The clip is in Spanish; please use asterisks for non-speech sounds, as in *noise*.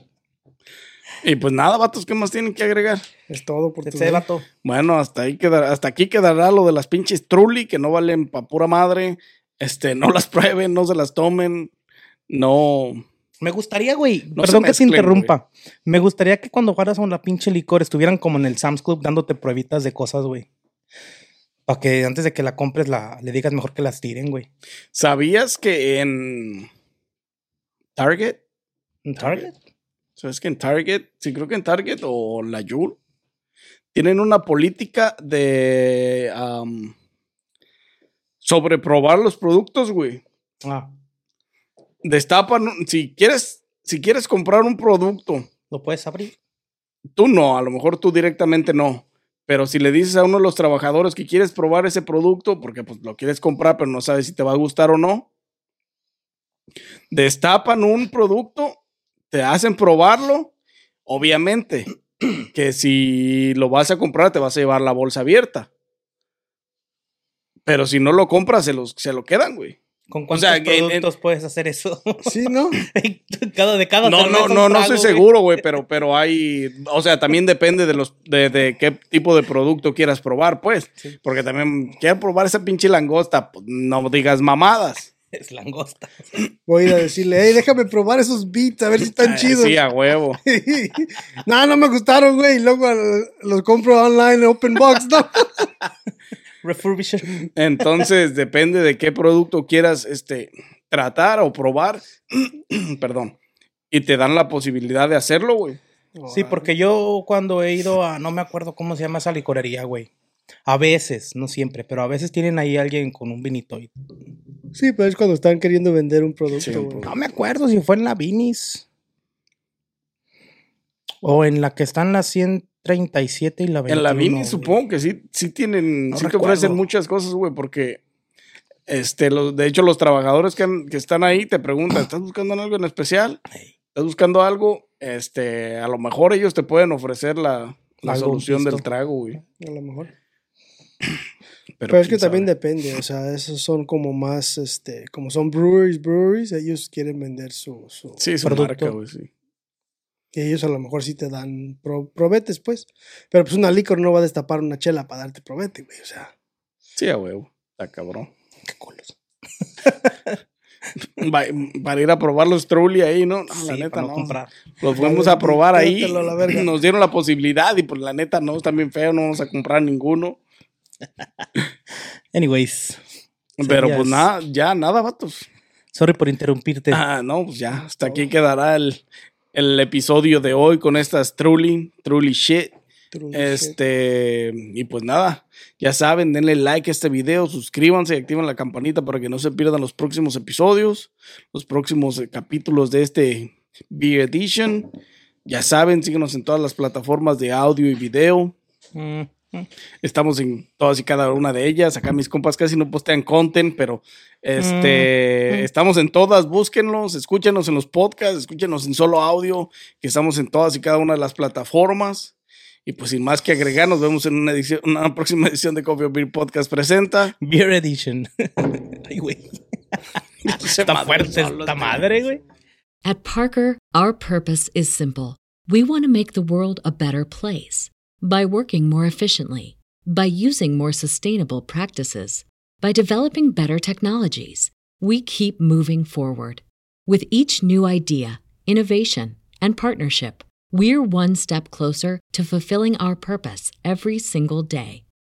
y pues nada, vatos, ¿qué más tienen que agregar? Es todo por tu Ese vato. Bueno, hasta ahí quedará, hasta aquí quedará lo de las pinches Truly que no valen pa pura madre. Este, no las prueben, no se las tomen. No, Me gustaría, güey. No se perdón que se mezclen, interrumpa. Me gustaría que cuando fueras a una pinche licor estuvieran como en el Sam's Club dándote pruebitas de cosas, güey. Para que antes de que la compres la, le digas mejor que las tiren, güey. ¿sabías que en Target? ¿En Target? ¿Sabes que en Target? Sí, creo que en Target o la Yul tienen una política de am, sobreprobar los productos, güey. Ah, Destapan, un- si quieres, si quieres comprar un producto ¿lo puedes abrir? tú no, a lo mejor tú directamente no. Pero si le dices a uno de los trabajadores que quieres probar ese producto, porque pues lo quieres comprar, pero no sabes si te va a gustar o no, destapan un producto, te hacen probarlo, obviamente, que si lo vas a comprar te vas a llevar la bolsa abierta. Pero si no lo compras, se, los, se lo quedan, güey. ¿Con O cuántos sea, que en- productos puedes hacer eso? *laughs* Sí, ¿no? cada de cada No, cerveza no, un no, no trago, estoy güey. seguro, güey, pero, pero hay, o sea, también depende de los, de, de qué tipo de producto quieras probar, pues, Sí. porque también quiero probar esa pinche langosta, pues, no digas mamadas. Es langosta. Voy a ir a decirle, hey, déjame probar esos beats, a ver si están Ay, chidos. Ah, Sí, a *laughs* huevo. no, no me gustaron, güey. Y luego al- los compro online en Open Box, ¿no? *laughs* *laughs* Refurbisher. Entonces, depende de qué producto quieras, este, tratar o probar, *clears throat* perdón, y te dan la posibilidad de hacerlo, güey. Sí, porque yo cuando he ido a, no me acuerdo cómo se llama esa licorería, güey. A veces, no siempre, pero a veces tienen ahí alguien con un vinito. y- Sí, pero es cuando están queriendo vender un producto, Sí, un güey. producto. No me acuerdo si fue en la Vinis. O en la que están las 137 y la 21. En la Vini güey. supongo que sí, sí tienen, No sí te recuerdo. ofrecen muchas cosas, güey, porque este, los, de hecho los trabajadores que, han- que están ahí te *clears throat* preguntan, ¿estás buscando algo en especial? Ey. ¿Estás buscando algo? Este, a lo mejor ellos te pueden ofrecer la, la Algo, solución del listo. trago, güey. A lo mejor. Pero, Pero, es que quién sabe. también depende, o sea, esos son como más, este, como son breweries, breweries, ellos quieren vender su, su Sí, es una producto. marca, güey, sí. Y ellos a lo mejor sí te dan pro- probetes, pues. Pero pues una licor no va a destapar una chela para darte probete, güey. O sea, Sí, a huevo. Está cabrón. qué culos. *clears throat* Va- para ir a probar los Trulli ahí, ¿no? No, la Sí, neta, para no no. comprar. Los fuimos a probar ahí. Quédatelo a la verga. *clears throat* Nos dieron la posibilidad y pues la neta, no, están bien feos, no vamos a comprar ninguno. Anyways, Pero ya pues es- nada, ya nada, vatos. sorry por interrumpirte. Ah, no, pues ya, hasta aquí quedará el, el episodio de hoy con estas truly, truly shit. True shit. Este, y pues nada, ya saben, denle like a este video, suscríbanse y activen la campanita para que no se pierdan los próximos episodios, los próximos eh, capítulos de este Beer Edition. Ya saben, síguenos en todas las plataformas de audio y video. Mm, Estamos en todas y cada una de ellas. Acá mis compas casi no postean content, pero este estamos en todas. Búsquenlos, escúchenos en los podcasts, escúchenos en solo audio, que estamos en todas y cada una de las plataformas. Y pues sin más que agregar, nos vemos en una, edición, una próxima edición de Coffee or Beer Podcast *laughs* presenta. Beer Edition. Ay, güey. Está fuerte esta madre, güey. At Parker, our purpose is simple. We want to make the world a better place by working more efficiently, by using more sustainable practices, by developing better technologies. We keep moving forward. With each new idea, innovation, and partnership, we're one step closer to fulfilling our purpose every single day.